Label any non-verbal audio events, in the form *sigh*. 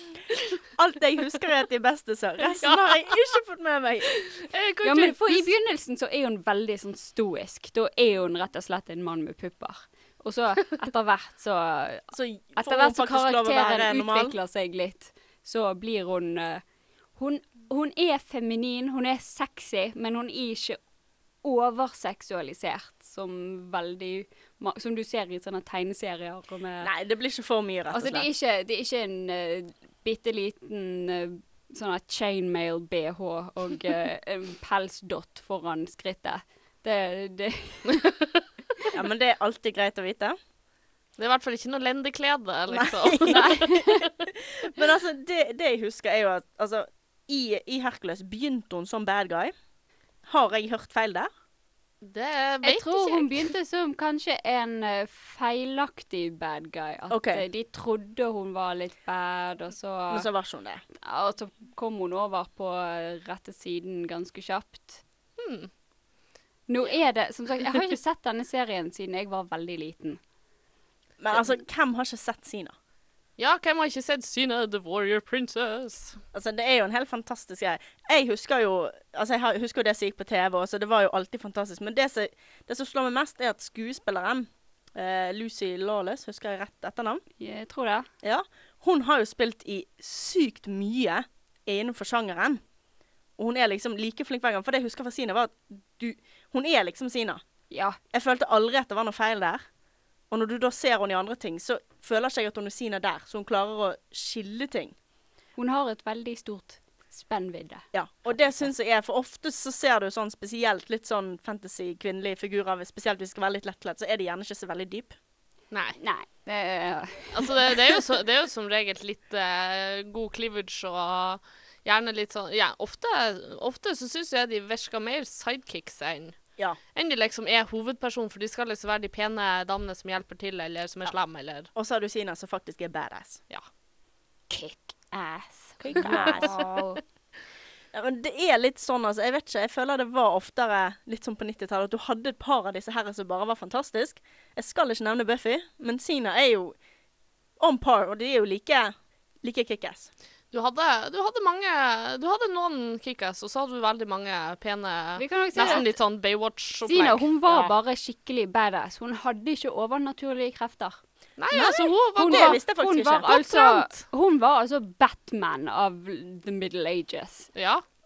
Alt jeg husker, er at de beste sa. Resten har jeg ikke fått med meg. Jeg kan Ja, ikke men for I huske- begynnelsen så er hun veldig sånn stoisk. Da er hun rett og slett en mann med pupper. Og så etter hvert så Så Altså, får Etter hun hvert som faktisk lov å være karakteren normal. utvikler seg litt, så blir hun eh, hun, hun er feminin, hun er sexy, men hun er ikke overseksualisert, som veldig ma- Som du ser i sånne tegneserier. Og med, Nei, det blir ikke for mye, rett og altså, det er slett. ikke, det er ikke en uh, bitte liten sånn her chainmail-BH og eh, en pelsdott foran skrittet. Det, det Ja, men det er alltid greit å vite. Det er i hvert fall ikke noe lendeklede, *laughs* liksom. Men altså, det, det jeg husker, er jo at altså, i, i Hercules begynte hun som bad guy. Har jeg hørt feil der? Det vet Jeg tror ikke. hun begynte som kanskje en eh, feilaktig bad guy. At Ok. eh, de trodde hun var litt bad, og så, Men så var ikke hun det. ja, og så kom hun over på eh, rette siden ganske kjapt. Hmm. Nå er det, som sagt, Jeg har ikke sett denne serien siden jeg var veldig liten. Men altså, hvem har ikke sett Sina? Ja, hvem har ikke sett Syna the Warrior Princess? Altså, det er jo en helt fantastisk greie. Jeg husker jo altså jeg har- husker jo det som gikk på TV, og så det var jo alltid fantastisk. Men det som, det som slår meg mest, er at skuespilleren, eh, Lucy Lawless, husker jeg rett etternavn? Jeg tror det. Ja. Hun har jo spilt i sykt mye innenfor sjangeren. Og hun er liksom like flink hver gang. For det jeg husker fra Sina, var at du Hun er liksom Sina. Ja. Jeg følte aldri at det var noe feil der. Og når du da ser henne i andre ting, så føler ikke jeg at hun er Sina der. Så hun klarer å skille ting. Hun har et veldig stort spennvidde. Ja, og det syns jeg er For ofte så ser du sånn spesielt litt sånn fantasy kvinnelige figurer, hvis- spesielt hvis de skal være litt lettkledd, så er de gjerne ikke så veldig dyp. Nei. Nei, det er Altså, det, det, er jo så, det er jo som regel litt eh, god cleavage og gjerne litt sånn Ja, ofte, ofte så syns jeg de virker mer sidekicks enn Ja. enn de liksom er hovedperson, for de skal liksom være de pene damene som hjelper til, eller som er slem, eller Og så har du Sina, som faktisk er badass. Ja. kickass. Kickass. *laughs* Wow. Ja, men det er litt sånn, altså. Jeg vet ikke, jeg føler det var oftere litt sånn på 90-tallet at du hadde et par av disse herre som bare var fantastisk. Jeg skal ikke nevne Buffy, men Sina er jo on par, og de er jo like, like kickass. Du hadde, du hadde mange Du hadde noen kickass, og så hadde du veldig mange pene Vi kan nok si Nesten det. litt sånn Baywatch-opplegg. Sina hun var Ja. bare skikkelig badass. Hun hadde ikke overnaturlige krefter. Nei, altså, hun var Hun det var, visste jeg faktisk hun var ikke. Godt altså, hun var altså Batman av the middle ages. Ja.